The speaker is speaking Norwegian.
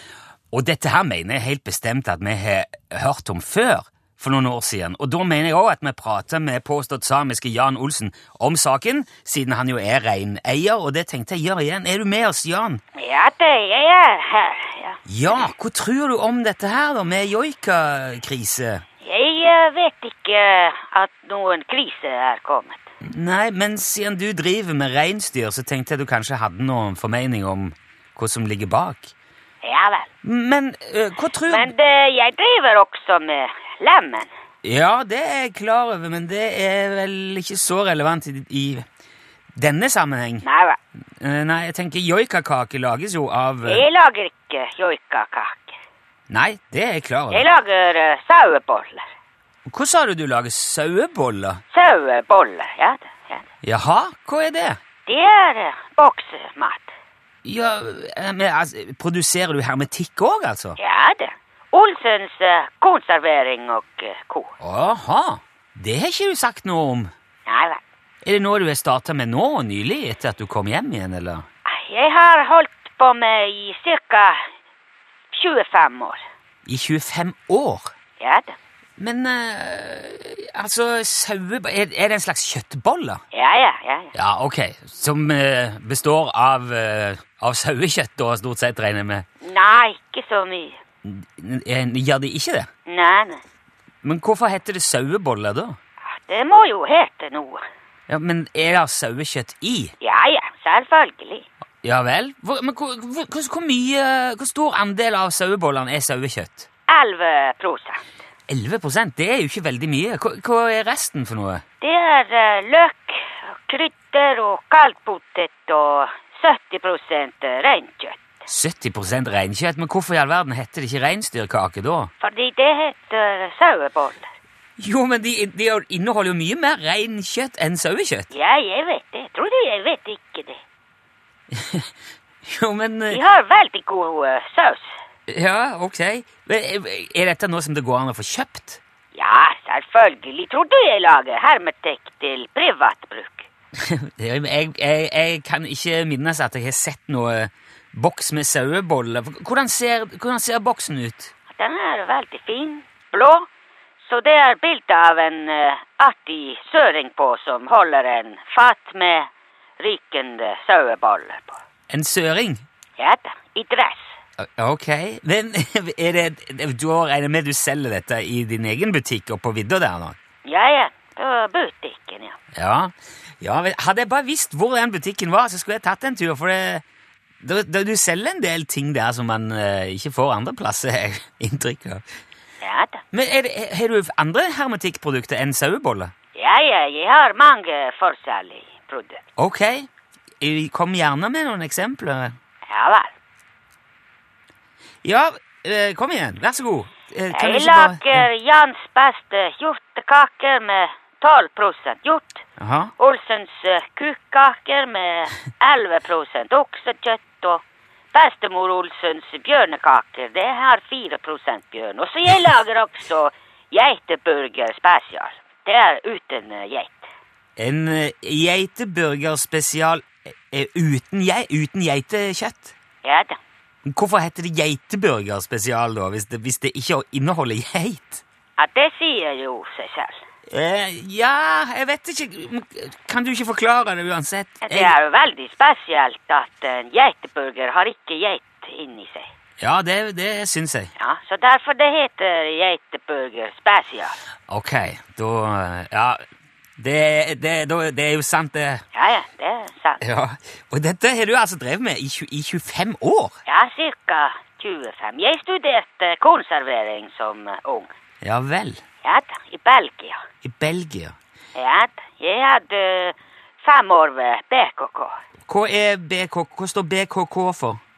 Og dette her mener jeg helt bestemt at vi har hørt om før, for noen år siden. Og da mener jeg òg at vi prater med påstått samiske Jan Olsen om saken, siden han jo er reineier, og det tenkte jeg gjøre igjen. Er du med oss, Jan? Ja, det jeg er her. Ja. Ja, hva tror du om dette her, da, med joikakrise? Jeg eh, vet ikke at noen krise er kommet. Nei, men siden du driver med reinsdyr, så tenkte jeg du kanskje hadde noen formening om hva som ligger bak. Ja vel. Men øh, hva tror du Men det, jeg driver også med lemmen. Ja, det er jeg klar over, men det er vel ikke så relevant i, i denne sammenheng. Nei vel. Eh, Nei, jeg tenker joikakake lages jo av eh, Jeg lager ikke joikakake. Nei, det er jeg klar Jeg over. lager eh, saueboller. Hva sa du du lager saueboller? Saueboller, ja. da, ja. da. Jaha, hva er det? Det er eh, boksemat. Ja, eh, men altså, Produserer du hermetikk òg, altså? Ja, det. Olsens eh, konservering og eh, ko. Aha, det har ikke du sagt noe om. Nei vel. Er det noe du har starta med nå nylig, etter at du kom hjem igjen, eller? Jeg har holdt på med i ca. 25 år. I 25 år? Ja da. Men eh, altså, saueboller er, er det en slags kjøttboller? Ja, ja, ja. ja. Ja, ok. Som eh, består av, eh, av sauekjøtt, da, stort sett, regner jeg med. Nei, ikke så mye. N- n- Gjør de ikke det? Nei, nei. Men hvorfor heter det saueboller, da? Det må jo hete noe. Ja, Men er det sauekjøtt i? Ja, ja, selvfølgelig. Ja vel? Hvor, men hvor, hvor, hvor, hvor mye Hvor stor andel av sauebollene er sauekjøtt? 11 prosent. 11 det er jo ikke veldig mye. Hva, hva er resten for noe? Det er eh, løk, krydder og kaldpotet og 70 prosent reinkjøtt. 70 reinkjøtt? Men hvorfor i all verden heter det ikke reinsdyrkake da? Fordi det heter saueboller. Jo, men de, de inneholder jo mye mer reinkjøtt enn sauekjøtt. Ja, jeg vet det. Tror du jeg vet ikke det? Jo, men De eh, har veldig god eh, saus. Ja, ok. Men eh, Er dette noe som det går an å få kjøpt? Ja, selvfølgelig. Tror du jeg lager hermetikk til privat bruk? jeg, jeg, jeg kan ikke minnes at jeg har sett noe boks med saueboller. Hvordan ser, hvordan ser boksen ut? Den er veldig fin. Blå. Så det er bilde av en eh, artig søring på som holder en fat med rykende saueboller på. En søring? Ja da, i dress. Ok. Men er det Du regner med du selger dette i din egen butikk oppe på vidda der nå? Ja ja, på butikken, ja. Ja. ja vel, hadde jeg bare visst hvor den butikken var, så skulle jeg tatt en tur. For det, da, da, du selger en del ting der som man eh, ikke får andre plasser, har jeg inntrykk av. Ja da. Men er det- har du andre hermetikkprodukter enn saueboller? Ja ja, jeg har mange forskjellige produkter. Ok. Eh, Kom gjerne med noen eksempler. Ja vel. Ja, eh, kom igjen. Vær så god. Eh, kan du Jeg ikke bare- lager Jans beste hjortekaker med 12 hjort. Jaha. Olsens eh, kukkaker med 11 oksekjøtt og bestemor Olsens bjørnekaker. Det har 4 bjørn. Og så jeg lager også geiteburger spesial. Det er uten eh, geit. En eh, geiteburger spesial eh, uten, gei- uten geitekjøtt. Ja da. Hvorfor heter det geiteburger spesial, da, hvis det, hvis det ikke inneholder geit? Ja, det sier jo seg selv. Eh, ja, jeg vet ikke Kan du ikke forklare det uansett? Det er jo veldig spesielt at en geiteburger har ikke geit inni seg. Ja, det, det syns jeg. Ja, Så derfor det heter geiteburger spesial. Ok, da Ja. Det, det, da, det er jo sant, det. Ja ja, det er sant. Ja. Og dette har du altså drevet med i, tju- i 25 år? Ja, cirka 25. Jeg studerte konservering som eh, ung. Ja vel. Ja da, i Belgia. I Belgia. Ja da, jeg hadde eh, fem år ved BKK. Hva er BKK? Hva står BKK for?